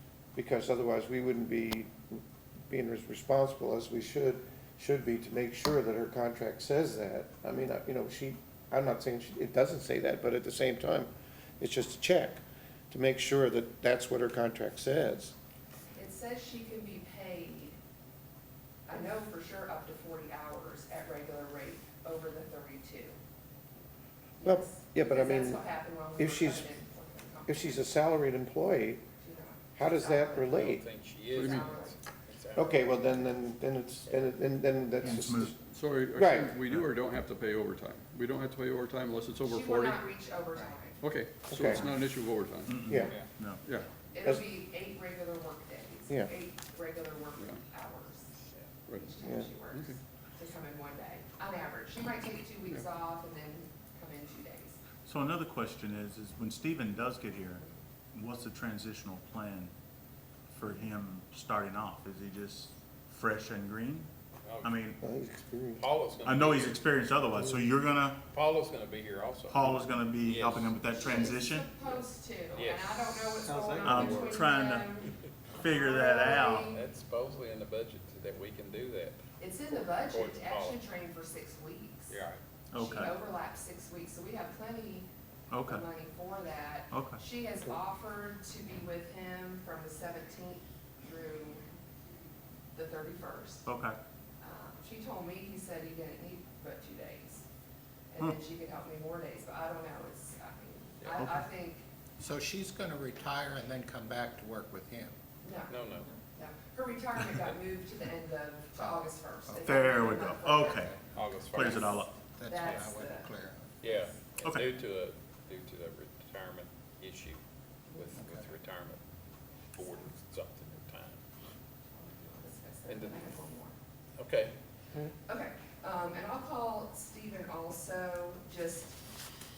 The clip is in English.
because otherwise we wouldn't be being as responsible as we should, should be to make sure that her contract says that. I mean, I- you know, she, I'm not saying she, it doesn't say that, but at the same time, it's just a check to make sure that that's what her contract says. It says she can be paid, I know for sure, up to forty hours at regular rate over the thirty-two. Well, Yes, yeah, but I because mean, That's what happened when we if were she's- trying to implement the company. If she's a salaried employee, She's not. how does that I don't relate? think she is. What do you mean? It's out. Okay, well, then, then, then it's, then, it- then, then that's And just, smooth. So are you- are Right. you- we do or don't have to pay overtime? We don't have to pay overtime unless it's over She will forty? not reach overtime. Okay, so Okay. it's not an issue of overtime? Mm-mm, yeah, Yeah. No, Yeah, It'll That's- be eight regular work Yeah. days, eight regular work Yeah. hours right. each time Yeah. she works, Okay. to come in one day, on average. She might take two weeks off and then come in two days. so another question is, is when Steven does get here, what's the transitional plan for him starting off? Is he just fresh and green? I mean, well, he's experienced. Paula's gonna. I know be he's here. experienced otherwise, so you're gonna, Paula's gonna be here also. Paul is gonna be Yes. helping him with that transition? She's supposed to, and I Yes. don't know what's Sounds going like on it. I'm between trying to- them. Figure that out. That's supposedly in the budget that we can do that. It's in the Or budget, it's to actually train for six weeks. Yeah, She Okay. overlaps six weeks, so we have plenty Okay, of money for that. okay. She has offered to be with him from the seventeenth through the thirty-first. Okay, Um, She told me, he said he didn't need but two days, and then she could help me more days, but I don't know, it's, I mean, I, I think, So she's going to retire and then come back to work with him? no, no, no. no. Her retirement got moved to the end of, to August Oh, first. there we go, okay. August first. Clears it all up. That's what That's I wasn't the- clear Yeah, and Okay. due to a, due to the retirement issue with, with Okay. retirement board or something or time. And the- Okay, Okay, um, and I'll call Stephen also, just,